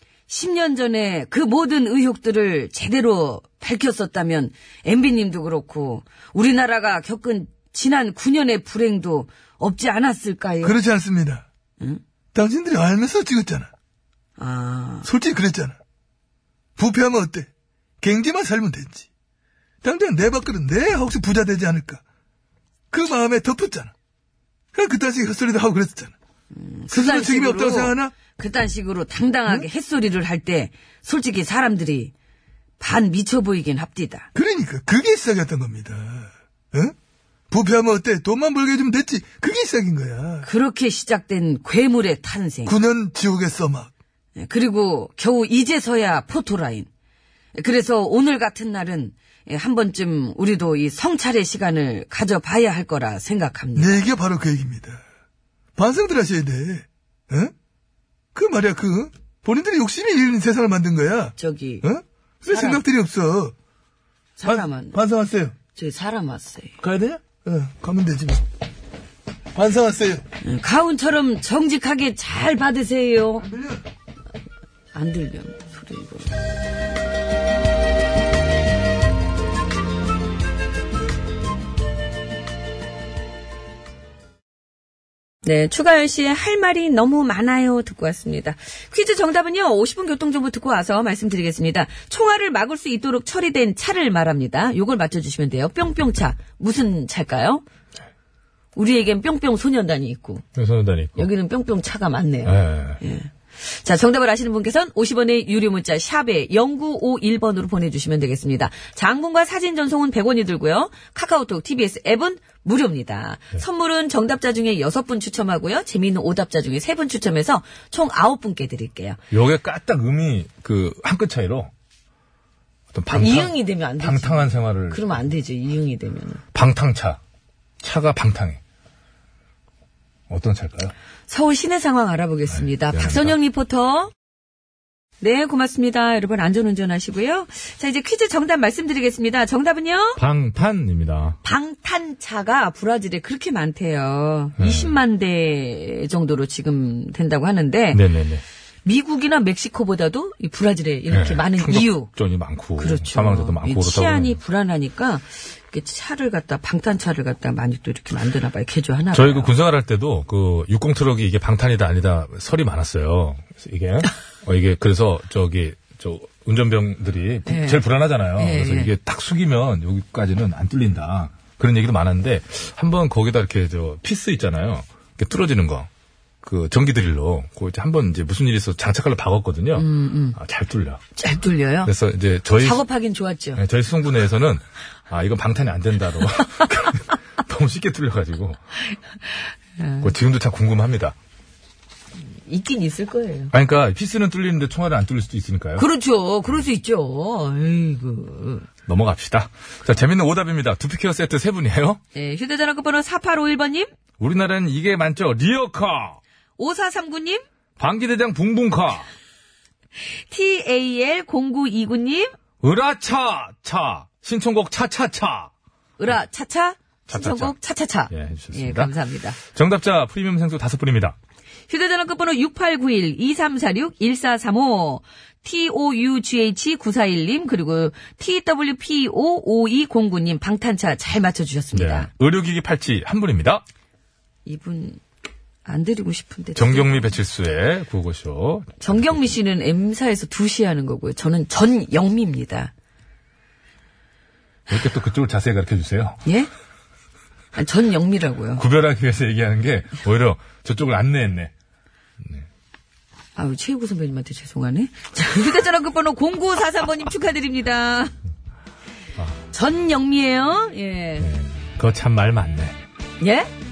10년 전에 그 모든 의혹들을 제대로 밝혔었다면 MB님도 그렇고 우리나라가 겪은 지난 9년의 불행도 없지 않았을까요? 그렇지 않습니다. 당신들이 알면서 찍었잖아. 예? 아, 솔직히 그랬잖아. 부패하면 어때? 갱지만 살면 되지. 당장 내 밥그릇 내 혹시 부자 되지 않을까? 그 마음에 덮었잖아. 그냥 그딴식 헛소리도 하고 그랬었잖아. 스스로 그딴 책임이 식으로, 없다고 생각하나? 그딴 식으로 당당하게 햇소리를 할 때 솔직히 사람들이 반 미쳐 보이긴 합디다. 그러니까 그게 시작이었던 겁니다. 응? 부패하면 어때? 돈만 벌게 해주면 됐지. 그게 시작인 거야. 그렇게 시작된 괴물의 탄생. 9년 지옥의 써막. 예, 그리고 겨우 이제서야 포토라인. 그래서 오늘 같은 날은 예, 한 번쯤 우리도 이 성찰의 시간을 가져봐야 할 거라 생각합니다. 네, 이게 바로 그 얘기입니다. 반성들 하셔야 돼. 응? 그 말이야, 그. 본인들이 욕심이 이런 세상을 만든 거야. 저기 응? 그래 사람. 생각들이 없어. 예? 반- 사람은 반성하세요. 저기 사람 왔어요. 가야 되냐? 응, 가면 되지 뭐. 반성하세요. 음, 가훈처럼 정직하게 잘 받으세요. 안 들려 소리 이거. 네, 추가열 씨의 할 말이 너무 많아요 듣고 왔습니다. 퀴즈 정답은요, 50분 교통정보 듣고 와서 말씀드리겠습니다. 총알을 막을 수 있도록 처리된 차를 말합니다. 요걸 맞춰주시면 돼요. 뿅뿅차. 무슨 차일까요? 우리에겐 뿅뿅 소년단이 있고, 소년단이 있고. 여기는 뿅뿅차가 많네요. 네, 예. 자, 정답을 아시는 분께서는 50원의 유료 문자 샵에 0951번으로 보내주시면 되겠습니다. 장문과 사진 전송은 100원이 들고요. 카카오톡, TBS 앱은 무료입니다. 네. 선물은 정답자 중에 6분 추첨하고요. 재미있는 오답자 중에 3분 추첨해서 총 9분께 드릴게요. 요게 까딱 음이 그 한 끗 차이로 어떤 방탕, 이응이 되면 안 되지. 방탕한 생활을 그러면 안 되죠. 이응이 되면. 방탕차 차가 방탕해. 어떤 차일까요? 서울 시내 상황 알아보겠습니다. 네, 박선영 리포터. 네, 고맙습니다. 여러분 안전운전 하시고요. 자, 이제 퀴즈 정답 말씀드리겠습니다. 정답은요? 방탄입니다. 방탄차가 브라질에 그렇게 많대요. 네. 20만 대 정도로 지금 된다고 하는데 네네네. 미국이나 멕시코보다도 이 브라질에 이렇게 예, 많은 이유. 총독전이 많고 그렇죠. 사망자도 많고 이 그렇다 치안이 보면 불안하니까 이렇게 차를 갖다 방탄차를 갖다 많이 또 이렇게 만드나 봐요. 개조하나 봐요. 저희 그 군생활 할 때도 그 육공 트럭이 이게 방탄이다 아니다 설이 많았어요. 그래서 이게 어, 이게 그래서 저기 저 운전병들이 부- 예. 제일 불안하잖아요. 예, 그래서 예. 이게 딱 숙이면 여기까지는 안 뚫린다 그런 얘기도 많았는데 한번 거기다 이렇게 저 피스 있잖아요. 이렇게 뚫어지는 거. 그 전기 드릴로 그 이제 한번 이제 무슨 일이 있어서 장착칼로 박았거든요. 아, 잘 뚫려. 잘 뚫려요. 그래서 이제 저희 음, 작업하긴 좋았죠. 네, 저희 수송부 내에서는 아 이건 방탄이 안 된다로 너무 쉽게 뚫려가지고 그거 지금도 참 궁금합니다. 있긴 있을 거예요. 아니, 그러니까 피스는 뚫리는데 총알은 안 뚫릴 수도 있으니까요. 그렇죠. 그럴 수 있죠. 에이구. 넘어갑시다. 자 재밌는 오답입니다. 두피케어 세트 세 분이에요. 네, 휴대전화 끝번호 4851번님, 우리나라는 이게 많죠. 리어카, 5439님, 방기대장 붕붕카, TAL0929님, 으라차차, 신청곡 차차차. 으라 차차 차차차. 신청곡 차차차. 예, 해주셨습니다. 예, 감사합니다. 정답자 프리미엄 생수 다섯 분입니다. 휴대전화 끝번호 6891 2346 1435 TOUGH941님 그리고 TWPO5209님 E 방탄차 잘 네. 맞춰주셨습니다. 의료기기 팔찌 한 분입니다. 이분 안 드리고 싶은데 정경미 배칠수의 구호고쇼. 정경미 씨는 M사에서 2시 하는 거고요. 저는 전영미입니다. 이렇게 또 그쪽을 자세히 가르쳐 주세요. 예? 아니, 전영미라고요. 구별하기 위해서 얘기하는 게 오히려 저쪽을 안내했네. 아유, 최유구 선배님한테 죄송하네. 자, 휴대전화 끝번호 0943번님 축하드립니다. 전영미예요 예. 그거 참 말 많네. 예?